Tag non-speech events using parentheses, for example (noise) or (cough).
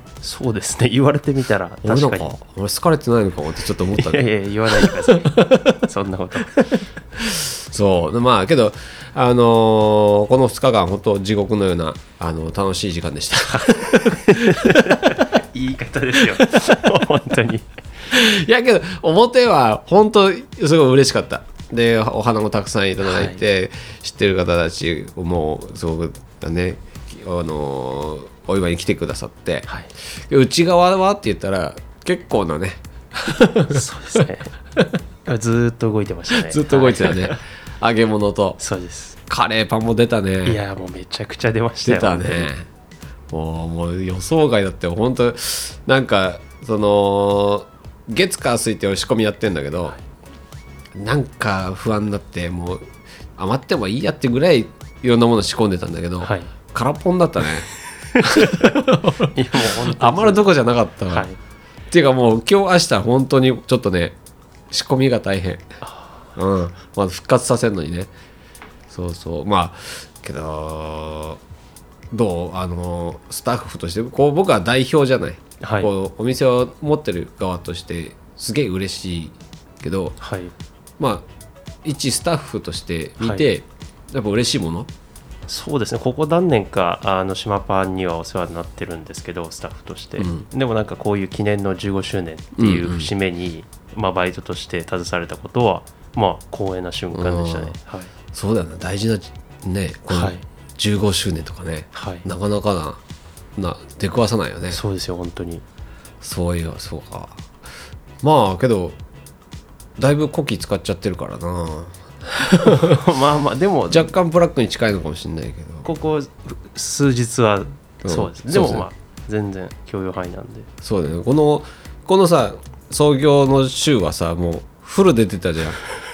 そうですね言われてみたら俺な確んかかに俺好かれてないのかもってちょっと思ったいやねい (laughs) や言わないでください (laughs) そんなこと (laughs) そうまあけどあのーこの2日間本当地獄のようなあの楽しい時間でした言い方ですよ (laughs) 本当にいやけど表は本当すごい嬉しかったでお花もたくさんいただいて、知ってる方たちもすごくねあのーお祝いに来てくださって、はいで内側はって言ったら結構な (laughs) ねそうですねずーっと動いてましたねずっと動いてはたね、揚げ物とそうですカレーパンも出たねいやもうめちゃくちゃ出ました出よたねもうもう予想外だって本当なんかその月火水って押し込みやってんだけど、なんか不安になってもう余ってもいいやってぐらいいろんなもの仕込んでたんだけど、はい空っぽにだ (laughs) ったねいやもう本当余るとこじゃなかったわ、はいっていうかもう今日明日本当にちょっとね仕込みが大変うんまあ復活させるのにねそうそうまあけどどうあのスタッフとしてこう僕は代表じゃない、はいこうお店を持ってる側としてすげえ嬉しいけどはいまあ一スタッフとして見て、やっぱ嬉しいものそうですねここ何年かあの島パンにはお世話になってるんですけどスタッフとして、んでもなんかこういう記念の15周年っていう節目に、まあ、バイトとして携われたことはまあ光栄な瞬間でしたねはいそうだよな大事なねこのはい15周年とかね、はいなかなかなな出くわさないよねそうですよ本 (laughs) 当にそういやそうかまあけどだいぶコキ使っちゃってるからなまあまあでも若干ブラックに近いのかもしれないけどここ数日はうんそうです、そでうでもすねまあ全然共用範囲なんでそうだよねこのこのさ創業の週はさもうフルで出てたじゃ